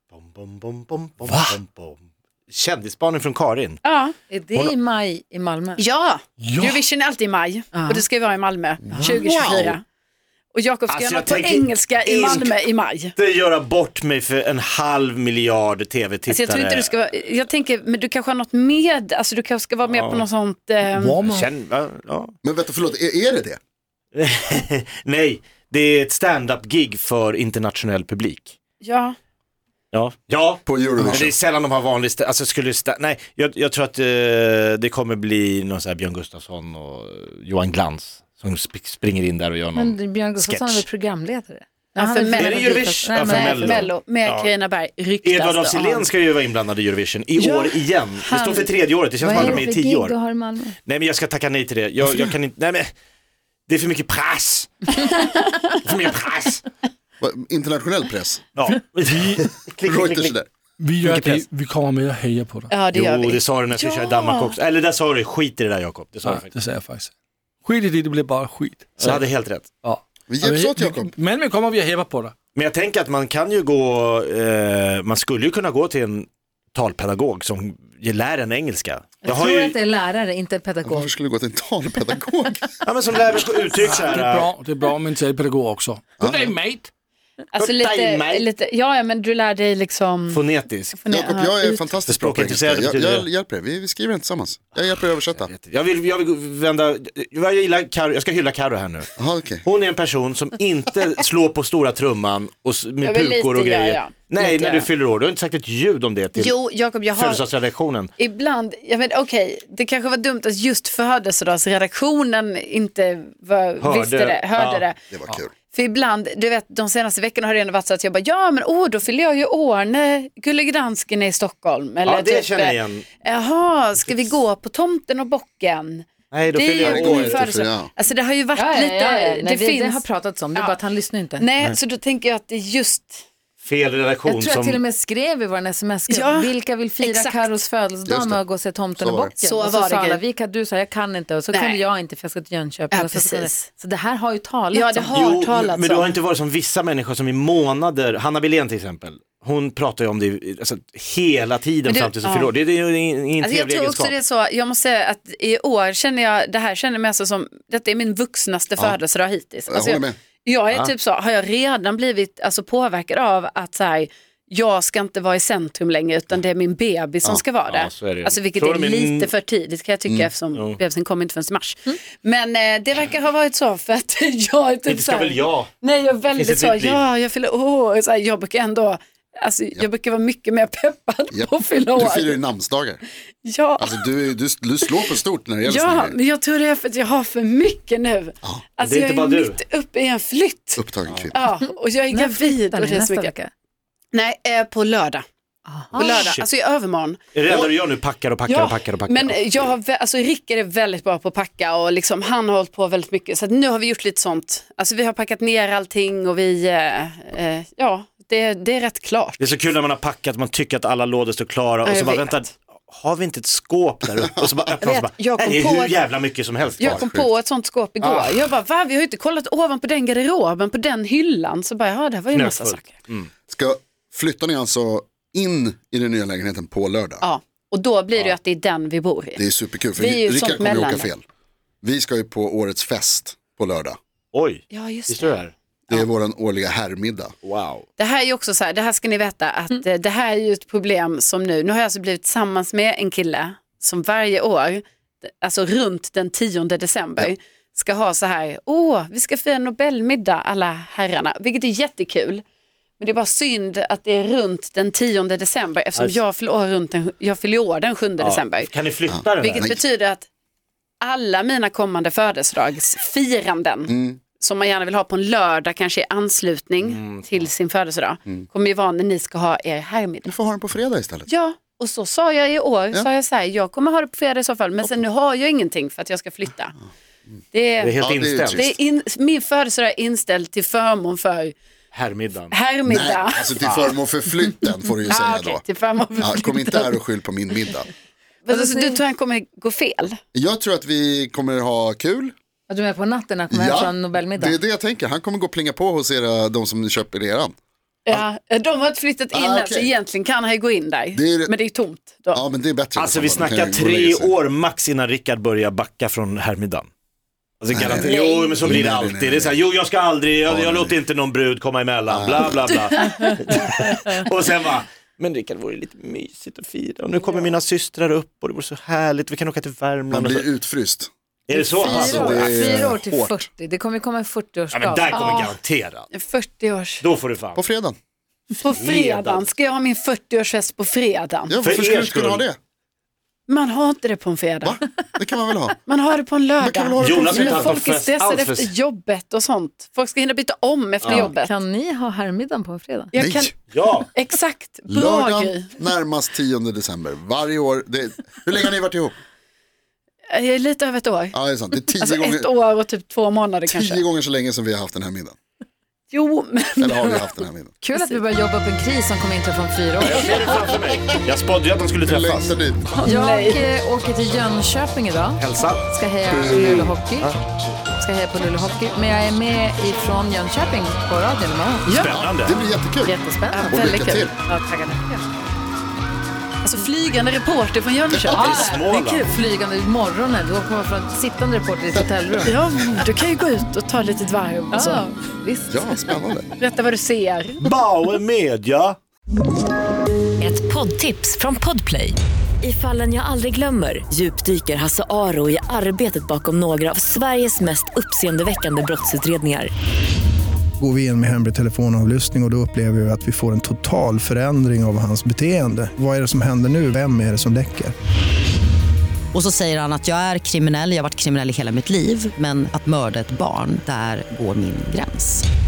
bom, bom, bom, bom, bom, bom, bom. Kändisspaning från Karin. Ja. Är det i maj i Malmö? Ja, Ja. Eurovision är alltid i maj och det ska ju vara i Malmö 2024. Och Jakob ska Alltså, jag göra något på tänker engelska i inte- Malmö i maj. Inte göra bort mig för en halv miljard Alltså tv-tittare. jag tror inte du ska vara, jag tänker, men du kanske har något med, alltså du kanske ska vara med på något sånt. ehm, Warmer. Känn, va? ja. Men vänta, förlåt, är, är det det? Nej, det är ett stand-up-gig för internationell publik. ja. Ja. ja. På Eurovision. Men det är sällan de har vanlig stä- alltså skulle stä- Nej, jag, jag tror att eh, det kommer bli någon sån här Björn Gustafsson och Johan Glans som sp- springer in där och gör någon. Men Björn Gustafsson är Sketch. väl programledare? Ja, för Han väl Mello. programledare? Är det Eurovision? Nej, Ja, för men- Nej, Mello. Mello med Ja. Carina Berg ryktas Edvard af det om. Sillén ska ju vara inblandad i Eurovision i år igen. Det står för tredje året, det känns som Vad att han är det har med i för tio gig år. du har i Malmö? Nej men jag ska tacka nej till det. Jag, jag kan inte, nej men det är för mycket press. för mycket press. Va, Internationell press. Ja. Klick, klick, klick, Reuters klick. där. Vi gör Mycket det, press. vi kommer med och hejar på dig. Ja, det gör Jo, vi. det sa du när jag skulle Ja. köra i Danmark också. Eller där sa du, skit i det där Jakob. Det sa du Ja, faktiskt. det säger jag faktiskt. Skit i det, det blir bara skit. Så jag hade helt rätt. Ja. Vi hjälps åt Jakob. Men vi kommer vi och hejar på dig. Men jag tänker att man kan ju gå, eh, man skulle ju kunna gå till en talpedagog som lär en engelska. Jag Jag har tror ju, att det är lärare, inte pedagog. Varför skulle du gå till en talpedagog? ja men som lär mig uttryck så Det här. är eh, bra, det är bra med en talpedagog också. Good day mate! Alltså Putta in lite, mig. lite, ja, ja, men du lär dig liksom... eh, Fonetisk. Jakob, jag är fantastiskt bra på engelska. Språkintresserad Jag, betyder jag det. hjälper dig, vi, vi skriver den tillsammans. Jag hjälper dig att översätta. Jag vill, jag vill vända, jag, gillar Karo, jag ska hylla Karo här nu. Jaha, okej. Hon är en person som inte slår på stora trumman och s- Ja, med men pukor och lite gör grejer. jag. Nej, Lite när gör du jag. fyller år, du har inte sagt ett ljud om det till Jo, Jakob, jag har födelsedagsredaktionen. ibland, jag vet, okej, det kanske var dumt att just födelsedagsredaktionen inte var, Hörde. visste det, hörde Ja. det. Det var kul. För ibland, du vet de senaste veckorna har det ändå varit så att jag bara, ja men åh då fyller jag ju år när Gullige Dansken är i Stockholm. Eller Ja, det typ, känner jag eh, igen. Jaha, ska vi gå på tomten och bocken? Nej, då Det fyller är jag ju år. min inte, för födelsedag. ja. Alltså det har ju varit Ja, ja, lite, ja, ja. det Nej, vi, finns. det har pratats om, det är Ja. bara att han lyssnar inte. Nej, så då tänker jag att det är just Fel redaktion Jag tror jag som... till och med skrev i vår sms -grupp, Ja, vilka vill fira exakt. Carros Just födelsedag det. med att gå och se Tomten Så och var det. bocken? Så och så var det, sa alla, Gry. vi kan, du sa jag kan inte och så Nej. kunde jag inte för jag ska till Jönköping. Ja, och så, så, precis. så det här har ju talats Ja, det om. har- men, talats men du har om. inte varit som vissa människor som i månader, Hanna Billén till exempel, hon pratar ju om det i- alltså, hela tiden Men du- fram tills hon ja. fyller år. Det, det är ju ingen, ingen Alltså jag trevlig tror egenskap. också det är så, jag måste säga att i år känner jag, det här känner jag mig alltså som, detta är min vuxnaste födelsedag hittills. Jag Alltså håller med. jag är typ så, har jag redan blivit alltså, påverkad av att så här, jag ska inte vara i centrum längre utan det är min bebis som ska vara Ja, där. så är det ju. Alltså vilket Tror Mm. är de är lite n- för tidigt kan jag tycka eftersom bebisen kommer inte förrän i mars. Mm. Men eh, det verkar ha varit så för att jag är typ Inte så ska här, väl jag? Nej jag är väldigt Finns så, ett nytt liv. ja jag fyller år, så här, jag brukar ändå Alltså, Jag brukar vara mycket mer peppad Japp. på att fylla Du år. firar ju namnsdagar. Ja. Alltså du, är- du, du slår på stort när det gäller såna Ja, här grejer. men jag tror det är för att jag har för mycket nu. Alltså Det är jag inte är bara du. mitt uppe i en flytt. Upptagen kvinna. Ja, och jag är När gravid flyttar och ni det är nästa så mycket. vecka? Nej, eh, på lördag. På lördag, Shit. alltså i övermorgon. Är det enda du gör nu? Packar och packar och packar och packar. men jag har, vä- alltså Rickard är väldigt bra på att packa och liksom, han har hållit på väldigt mycket. Så att nu har vi gjort lite sånt. Alltså vi har packat ner allting och vi, eh, eh, ja, det, det är rätt klart. Det är så kul när man har packat, man tycker att alla lådor står klara Ja, och så jag bara vet. vänta, har vi inte ett skåp där uppe? Och så bara öppnar man och vet, så jag bara, kom "Nej, det är på hur att- jävla mycket som helst kvar. Jag kom på ett sånt skåp igår. Ah. Jag bara, va? Vi har ju inte kollat ovanpå den garderoben, på den hyllan. Så bara, ja, det var ju en massa Knökfullt. saker. Ska, flyttar ni alltså in i den nya lägenheten på lördag? Ja, och då blir det ju att det är den vi bor i. Det är superkul för Vi är ju ett Rickard sånt kommer ju åka mellanland. fel. Vi ska ju på årets fest på lördag. Oj, Ja, just visste du det det. här? Det är våran årliga herrmiddag. Wow. Det här är ju också så här, det här ska ni veta att eh, det här är ju ett problem som nu, nu har jag alltså blivit tillsammans med en kille som varje år, alltså runt den 10 december, ska ha så här, åh, vi ska fira Nobelmiddag alla herrarna, vilket är jättekul. Men det är bara synd att det är runt den 10 december eftersom Alltså. jag fyller år, runt den, jag fyller år den 7 december. Kan ni flytta den Vilket här? Nej. betyder att alla mina kommande födelsedagsfiranden Mm. som man gärna vill ha på en lördag kanske i anslutning Mm, till sin födelsedag kommer ju vara när ni ska ha er Du härmiddag. får ha den på fredag istället. Ja, och så sa jag i år, Ja. sa jag så här, jag kommer ha det på fredag i så fall, men sen nu har jag ingenting för att jag ska flytta. Det Det är är, helt Ja, Ah. Mm. det är ju inställt. trist. det är in, min födelsedag är inställd till förmån för Herrmiddagen. Nej, härmiddag. alltså till förmån för flytten får du ju Ah, säga okej, då. till förmån för Ja, kom inte flytten. här och skyll på min middag. Alltså, så du tror han kommer gå fel? Jag tror att vi kommer ha kul. Att du är med på natten när han kommer hem från Nobelmiddag? det är det jag tänker. Han kommer gå och plinga på hos era, de som köper eran. Ja, eh, de har inte flyttat in Ah, än, så okej. egentligen kan han ju gå in där. Det är ju- Men det är tomt då. Ja, men det är bättre. Alltså i vi alla fall. De kan snackar ju gå och lägga tre sig. år max innan Rickard börjar backa från herrmiddagen. Alltså garanterat, nej. jo men så blir det Nej, nej, alltid. nej, Det är så här, jo jag ska aldrig, jag, nej, jag låter inte någon brud komma emellan, bla bla bla. och sen bara, men Rickard vore det lite mysigt att fira och nu kommer mina systrar upp och det vore så härligt, vi kan åka till Han Värmland. Och så. blir utfryst. Är det så? Fyra, Alltså, år, det är fyra år till hårt. 40, det kommer komma en 40-årsdag. Ja men där kommer Ja. garanterat, 40 års. då får du fan. På fredagen. På fredagen. Ska jag ha min 40-årsfest på fredagen? Ja, varför er skulle du inte kunna ha skull. det? Man har inte det på en fredag. Va? Det kan man väl ha? Man har det på en Man kan väl ha lördag. det på en Jonas har inte fredag? haft någon Folk är fest stressade alls. för- efter jobbet och sånt. Folk ska hinna byta om efter jobbet. Kan ni ha herrmiddagen på en fredag? Jag Nej. kan... Ja, Exakt, bra Lördagen grej. närmast 10 december. Varje år. Det, hur länge har ni varit ihop? Jag är lite över ett år. Ja, det är sant. Det är tio, Alltså gånger, ett år och typ två månader kanske. tio gånger så länge som vi har haft den här middagen. Jo, men Eller har vi haft den här middagen. Kul att vi börjar jobba upp en kris som kommer inträffa om fyra år. jag ser det framför mig. Jag spådde ju att de skulle Vi träffas. längtar dit. Jag Nej. eh, åker till Jönköping idag. Hälsa. Ska heja på Luleå Hockey. Ska heja på Luleå Hockey. Men jag är med ifrån Jönköping på radion imorgon. Spännande. Det blir jättekul. Jättespännande. Och lycka Väldigt kul. till. Ja, tackar. alltså flygande reporter från Jönköping. Småland. Det är kul. Flygande i morgonen. Då kommer man från sittande reporter i ett hotellrum. Ja, du kan ju gå ut och ta ett litet varv och så. Ja, visst. Ja, spännande. Berätta vad du ser. Bauer Media. Ett poddtips från Podplay. I fallen jag aldrig glömmer djupdyker Hasse Aro i arbetet bakom några av Sveriges mest uppseendeväckande brottsutredningar. går vi in med hemlig telefonavlyssning och, och då upplever vi att vi får en total förändring av hans beteende. Vad är det som händer nu? Vem är det som läcker? Och så säger han att jag är kriminell, jag har varit kriminell i hela mitt liv men att mörda ett barn, där går min gräns.